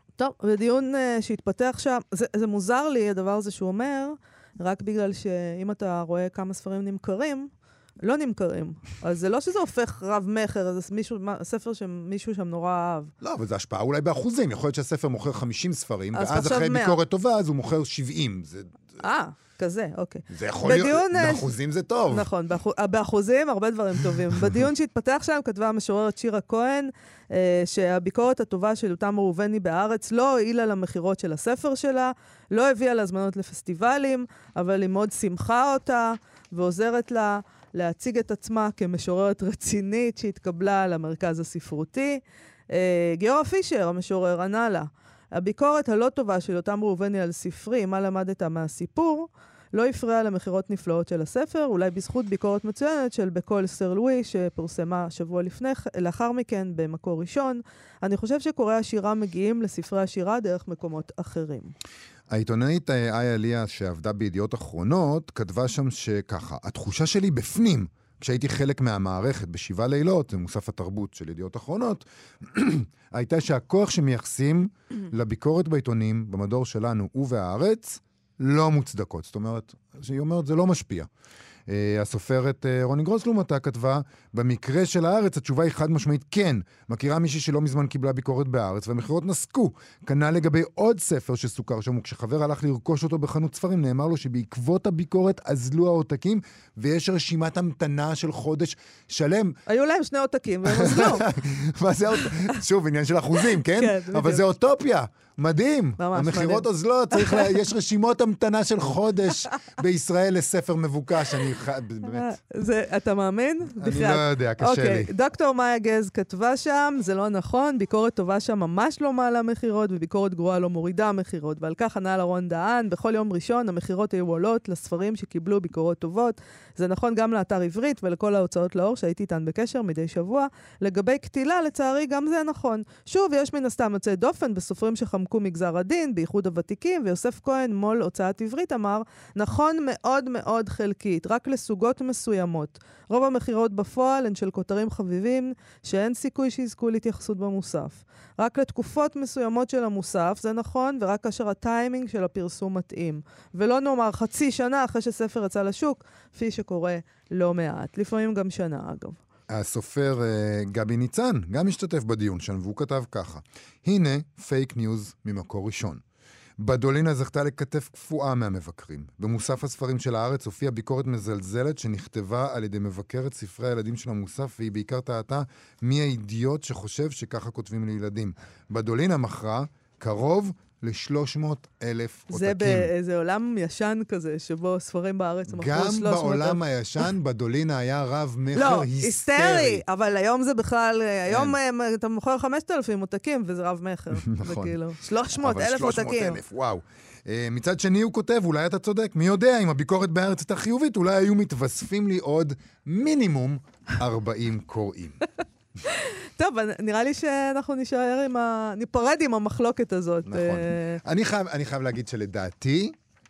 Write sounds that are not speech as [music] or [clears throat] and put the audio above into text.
טוב, בדיון uh, שהתפתח שם, זה, זה מוזר לי, הדבר הזה שהוא אומר, רק בגלל שאם אתה רואה כמה ספרים נמכרים, לא נמכרים. אז זה לא שזה הופך רב-מכר, זה מישהו, ספר שמישהו שם נורא אהב. לא, אבל זה השפעה אולי באחוזים. יכול להיות שהספר מוכר 50 ספרים, ואז אחרי 100. ביקורת טובה, אז הוא מוכר 70. זה... אה, כזה, אוקיי. זה יכול בדיון, להיות, באחוזים זה טוב. נכון, באחוז, באחוזים הרבה דברים טובים. [laughs] בדיון שהתפתח שם כתבה המשוררת שירה כהן, אה, שהביקורת הטובה של אותם ראובני בארץ לא הועילה למכירות של הספר שלה, לא הביאה להזמנות לפסטיבלים, אבל היא מאוד שמחה אותה ועוזרת לה. להציג את עצמה כמשוררת רצינית שהתקבלה למרכז הספרותי. אה, גיורא פישר, המשורר, ענה לה, הביקורת הלא טובה של אותם ראובני על ספרי, מה למדת מהסיפור, לא הפריעה למכירות נפלאות של הספר, אולי בזכות ביקורת מצוינת של בקול סר לואי, שפורסמה שבוע לפני, לאחר מכן במקור ראשון. אני חושב שקוראי השירה מגיעים לספרי השירה דרך מקומות אחרים. העיתונאית אה, איה אליה, שעבדה בידיעות אחרונות, כתבה שם שככה, התחושה שלי בפנים, כשהייתי חלק מהמערכת בשבעה לילות, זה מוסף התרבות של ידיעות אחרונות, [clears throat] הייתה שהכוח שמייחסים לביקורת בעיתונים, במדור שלנו ובהארץ, לא מוצדקות. זאת אומרת, היא אומרת, זה לא משפיע. Uh, הסופרת uh, רוני גרוס לעומתה כתבה, במקרה של הארץ התשובה היא חד משמעית כן. מכירה מישהי שלא מזמן קיבלה ביקורת בארץ והמכירות נסקו. כנ"ל לגבי עוד ספר שסוכר שם, וכשחבר הלך לרכוש אותו בחנות ספרים, נאמר לו שבעקבות הביקורת אזלו העותקים, ויש רשימת המתנה של חודש שלם. היו להם שני עותקים והם אזלו. [laughs] מה זה, שוב, עניין של אחוזים, כן? כן, בדיוק. אבל זה אוטופיה. מדהים. ממש מדהים. המכירות אוזלות, צריך לה... יש רשימות המתנה של חודש בישראל לספר מבוקש, אני באמת. זה, אתה מאמין? אני לא יודע, קשה אוקיי, לי. דוקטור מאיה גז כתבה שם, זה לא נכון, ביקורת טובה שם ממש לא מעלה מכירות, וביקורת גרועה לא מורידה מכירות. ועל כך ענה לרון דהן, בכל יום ראשון המכירות היו עולות לספרים שקיבלו ביקורות טובות. זה נכון גם לאתר עברית ולכל ההוצאות לאור שהייתי איתן בקשר מדי שבוע. לגבי קטילה, לצערי, גם זה נכון. שוב, יש מן הסתם יוצאי דופן בסופרים שחמקו שהתחמקו מגזר הדין, בייחוד הוותיקים, ויוסף כהן, מו"ל הוצאת עברית, אמר, נכון מאוד מאוד חלקית, רק לסוגות מסוימות. רוב המכירות בפועל הן של כותרים חביבים, שאין סיכוי שיזכו להתייחסות במוסף. רק לתקופות מסוימות של המוסף, זה נכון, ורק כאשר הטיימינג של הפרסום מתאים. ולא נאמר חצי שנה אחרי שספר יצא לשוק, כפי שקורה לא מעט. לפעמים גם שנה, אגב. הסופר uh, גבי ניצן גם השתתף בדיון שם, והוא כתב ככה: הנה פייק ניוז ממקור ראשון. בדולינה זכתה לכתף קפואה מהמבקרים. במוסף הספרים של הארץ הופיעה ביקורת מזלזלת שנכתבה על ידי מבקרת ספרי הילדים של המוסף, והיא בעיקר טעתה מי האידיוט שחושב שככה כותבים לילדים. בדולינה מכרה קרוב ל-300 אלף עותקים. זה באיזה עולם ישן כזה, שבו ספרים בארץ מכרו 300 גם בעולם הישן, בדולינה היה רב מכר לא, היסטרי. היסטרי, אבל היום זה בכלל, היום כן. אתה מוכר 5,000 עותקים וזה רב מכר. [laughs] נכון. כאילו, 300 אבל אלף 300 עותקים. אלף, וואו. אה, מצד שני הוא כותב, אולי אתה צודק, מי יודע, אם הביקורת בארץ הייתה חיובית, אולי היו מתווספים לי עוד מינימום 40 קוראים. [laughs] טוב, נראה לי שאנחנו נישאר עם ה... ניפרד עם המחלוקת הזאת. נכון. אה, אני חייב, אני חייב להגיד שלדעתי,